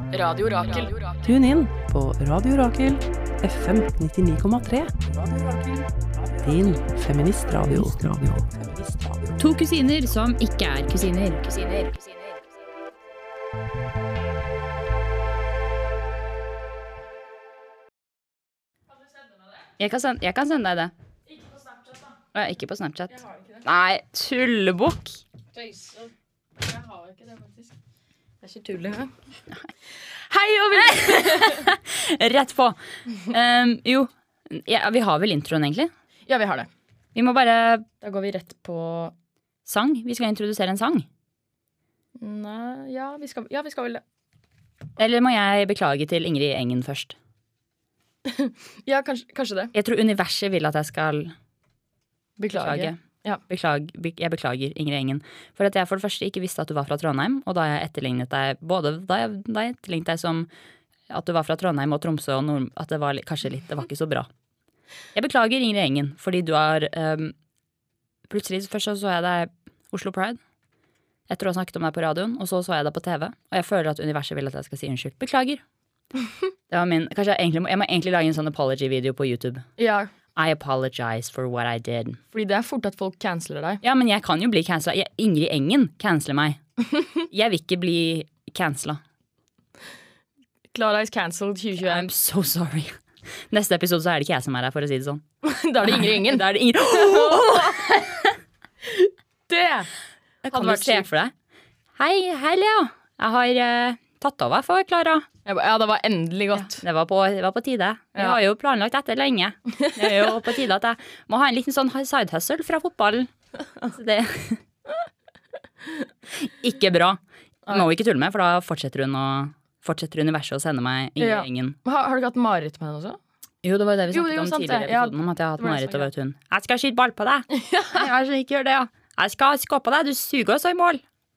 Radio Rakel. Tune inn på Radio Rakel FM 99,3. Din feministradio. To kusiner som ikke er kusiner. Jeg kan, sende, jeg kan sende deg det. Å, ja, Ikke på Snapchat, da. Nei, tullebukk! Det er ikke tull engang. Hei og velkommen! Rett på! Ehm, jo, ja, vi har vel introen, egentlig. Ja, vi har det. Vi må bare Da går vi rett på Sang. Vi skal introdusere en sang. Nei, ja, vi skal, ja, vi skal vel det. Eller må jeg beklage til Ingrid Engen først? Ja, kanskje, kanskje det. Jeg tror universet vil at jeg skal Beklager. Beklage. Ja. Beklag, be, jeg beklager, Ingrid Engen. For at jeg for det første ikke visste at du var fra Trondheim, og da jeg etterlignet deg både da jeg, da jeg etterlignet deg som at du var fra Trondheim og Tromsø, og Nord, at det var li- kanskje litt Det var ikke så bra. Jeg beklager, Ingrid Engen, fordi du har ehm, Plutselig først så, så jeg deg Oslo Pride. Etter å ha snakket om deg på radioen, og så så jeg deg på TV. Og jeg føler at universet vil at jeg skal si unnskyld. Beklager. Det var min, kanskje jeg, egentlig, må- jeg må egentlig lage en sånn apology-video på YouTube. Ja, I apologize for what I did. fordi det er fort at folk canceler deg. Ja, men jeg kan jo bli cancela. Jeg- Ingrid Engen canceler meg. Jeg vil ikke bli cancela. Klara is cancelled 2021. I'm so sorry. Neste episode så er det ikke jeg som er her, for å si det sånn. Da er det Ingrid Ingen. Da er det Ingrid. Åh! Det Kan hadde du vært se sykt. for deg? Hei, hei Lea. Jeg har eh, tatt over for Klara. Jeg ba, ja, det var endelig godt. Det var på, det var på tide. Vi Ja. har jo planlagt dette lenge. Det er jo på tide at jeg må ha en liten sånn side hustle fra fotballen. Så det Ikke bra. Må ikke tulle med, for da fortsetter hun å Fortsetter universet å sende meg Ingrid Ja. Engen. Har, har du ikke hatt mareritt med henne også? Jo, det var jo det vi Jo, snakket det er jo om sant tidligere i det. Ja, episoden, om at jeg har hatt det var det mareritt jeg over at hun Jeg skal skyte ball på deg! Nei, Jeg skal ikke gjøre det, ja. Jeg skal skåpe deg, du suger også i mål.